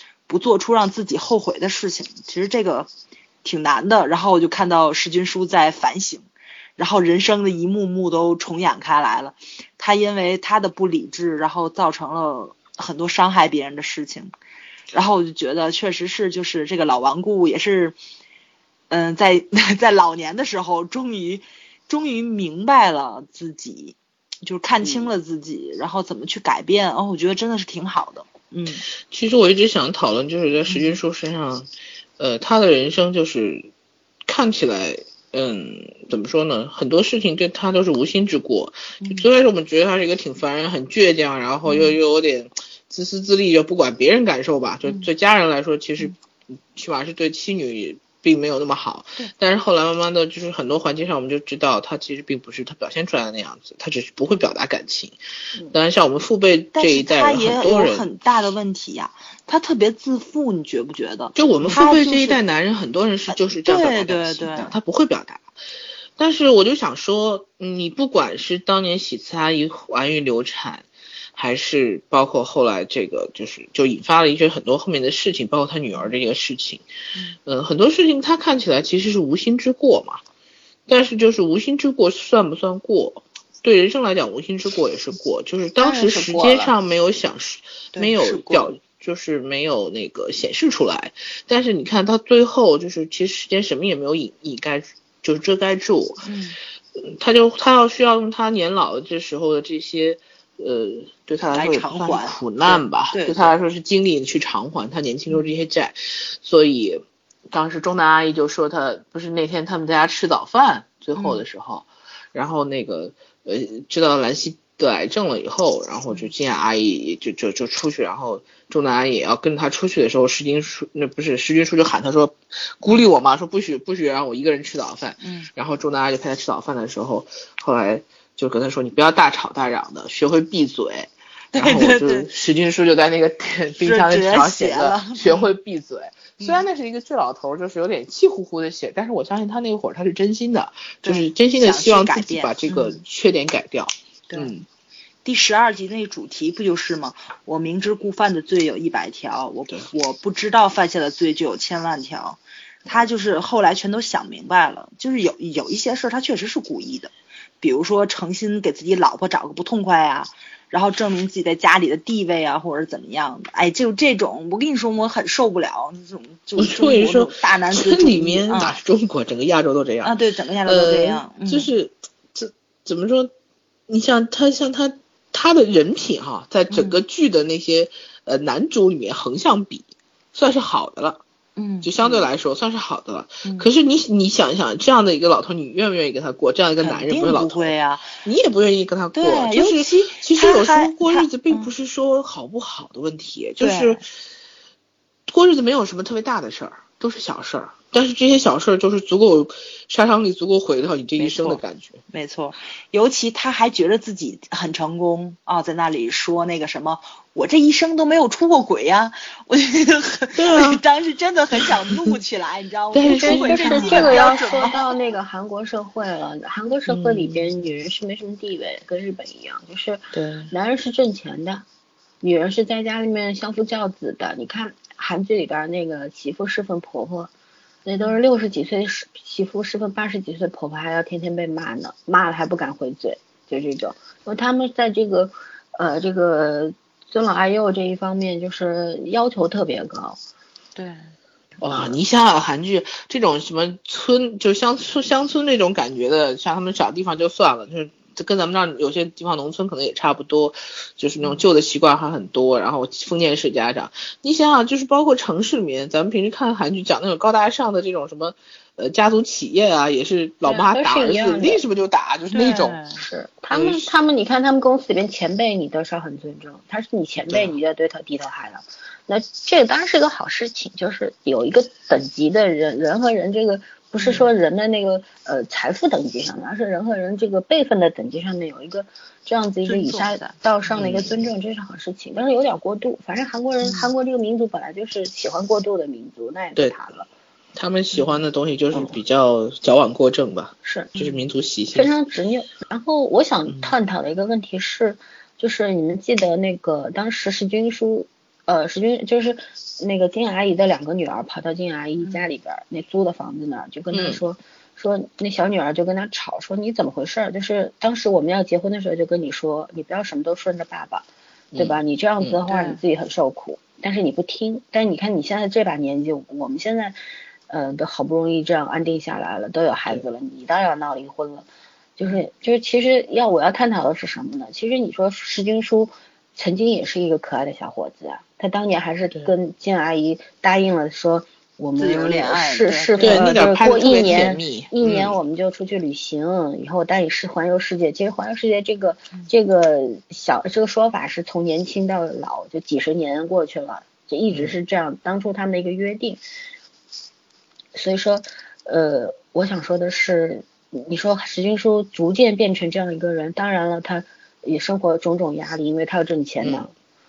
不做出让自己后悔的事情，其实这个挺难的。然后我就看到石君书在反省，然后人生的一幕幕都重演开来了。他因为他的不理智，然后造成了很多伤害别人的事情。然后我就觉得，确实是就是这个老顽固也是，嗯，在 在老年的时候，终于终于明白了自己，就是看嗯清了自己，然后怎么去改变。哦，我觉得真的是挺好的。嗯，其实我一直想讨论，就是在石君书身上，呃，他的人生就是看起来，嗯，怎么说呢？很多事情对他都是无心之过。嗯就最开始我们觉得他是一个挺烦人、很倔强，然后又又有点自私自利，就不管别人感受吧。嗯就对家人来说，其实起码是对妻女。并没有那么好，但是后来慢慢的就是很多环境上，我们就知道他其实并不是他表现出来的那样子，他只是不会表达感情。当然，像我们父辈嗯但这一是代他人，也很多有人很大的问题呀、他特别自负，你觉不觉得？就我们他父辈就这一是代男人，很多人是就是这样表达呃对对感情的对他不会表达。但是我就想说，嗯你不管是当年喜慈阿姨怀孕流产，还是包括后来这个，就是就引发了一些很多后面的事情，包括他女儿这个事情，嗯、很多事情他看起来其实是无心之过嘛，但是就是无心之过算不算过？对人生来讲，无心之过也是过，就是当当然时是时过间了嗯上没有享受，对没有是过表就是没有那个显示出来。但是你看他最后就是其实时间什么也没有掩掩盖，就是遮盖住，嗯嗯他就他要需要用他年老的这时候的这些。呃，对他来说也来不偿算还是苦难吧，对对他来说是经历去偿还他年轻时候这些债，所以当时钟南阿姨就说她不是那天他们在家吃早饭最后嗯的时候，然后那个呃知道兰溪得癌症了以后，然后就金雅阿姨也就就就出去，然后钟南阿姨也要跟她出去的时候，石金叔那不是石金叔就喊她说孤立我嘛，说不许不许让我一个人吃早饭，嗯然后钟南阿姨陪她吃早饭的时候，后来就跟她说你不要大吵大嚷的，学会闭嘴。对然后我对就对石金叔就在那个冰箱的纸上写是绝写了着“学会闭嘴”。虽嗯然那是一个倔老头儿，就是有点气呼呼的写，但是我相信他那会儿他是真心的，就对是真心的想去希望改自己变把这个嗯缺点改掉。对嗯第十二集那主题不就是吗？我明知故犯的罪有一百条，我对我不知道犯下的罪就有千万条。他就是后来全都想明白了，就是有有一些事儿他确实是故意的，比如说诚心给自己老婆找个不痛快啊，然后证明自己在家里的地位啊，或者怎么样的。哎，就这种，我跟你说，我很受不了这种，就我中跟你国这种说大男子村主里义面哪啊是中国，整个亚洲都这样。啊，对，整个下来都这样呃，，嗯就是这怎么说？你像他，像他，他的人品哈，在整嗯个剧的那些、呃男主里面横向比，算是好的了，嗯，就相对来说算是好的了。嗯可是你你想一想，这样的一个老头，你愿不愿意跟他过？这样一个男肯人定不是老不头，会啊，你也不愿意跟他过。对就是尤其其实有时他候还过日子他并嗯不是说好不好的问题，就对是过日子没有什么特别大的事儿，都是小事儿。但是这些小事儿就是足够杀伤力，足够毁掉你这一没生的错感觉。没错，尤其他还觉得自己很成功啊，在那里说那个什么，我这一生都没有出过轨呀、 我觉得很， 对啊当时真的很想怒起来，你知道吗？但是出中轨国但是是是第一这个标要准说吗？嗯到那个韩国社会了，韩国社会里边女人是没什么地位，跟日本一样，就是对男人是挣钱的，女人是在家里面相夫教子的。你看韩剧里边那个媳妇侍奉婆婆，那都是六十几岁侍媳妇侍奉八十几岁婆婆，还要天天被骂呢，骂了还不敢回嘴，就这种。因为他们在这个呃这个尊老爱幼这一方面，就是要求特别高。对，哇，你想想韩剧这种什么村，就乡村乡村那种感觉的，像他们小地方就算了，就是跟咱们这儿有些地方农村可能也差不多，就是那种旧的习惯还很多，然后封建式家长。你想想，就是包括城市里面，咱们平时看韩剧讲那种高大上的这种什么。呃，家族企业啊，也是老对啊妈都打是一儿样子，的立什么就打，就是那种。是他们，他们你看他们公司里边前辈，你都是要很尊重，他是你前辈，对你就要对他低头喊了。那这个当然是个好事情，就是有一个等级的人，人和人这个不是说人的那个呃财富等级上面，而是人和人这个辈分的等级上面有一个这样子一个尊以重下在到上的一个尊重，这是好事情，但是有点过度。反正韩国人，韩国这个民族本来就是喜欢过度的民族，那也对没谈了。他们喜欢的东西嗯就是比较矫枉过正吧，是，就是民族习性非。常执拗。然后我想嗯探讨的一个问题是，就是你们记得那个当时石军叔，呃，石军就是那个金阿姨的两个女儿跑到金阿嗯姨家里边儿、那租的房子那儿，就跟她嗯说。说那小女儿就跟她吵，说你怎么回事儿？就是当时我们要结婚的时候就跟你说，你不要什么都顺着爸爸，对吧？你这样子的话，嗯对你自己很受苦，但是你不听。但是你看你现在这把年纪，我们现在，呃，都好不容易这样安定下来了，都有孩子了，你当然要闹离婚了。就是就是，其实要我要探讨的是什么呢？其实你说石经书曾经也是一个可爱的小伙子啊，他当年还是对跟金阿姨答应了说。我们自由恋爱是对是对那点儿呃拍得过特一别甜年蜜一年嗯我们就出去旅行，以后带你是环游世界。其实环游世界这个这个小这个说法是从年轻到老，就几十年过去了，就一直是这样。当初他们的一个约定，所以说，呃，我想说的是，你说石军叔逐渐变成这样一个人，当然了，他也生活种种压力，因为他要挣钱嘛，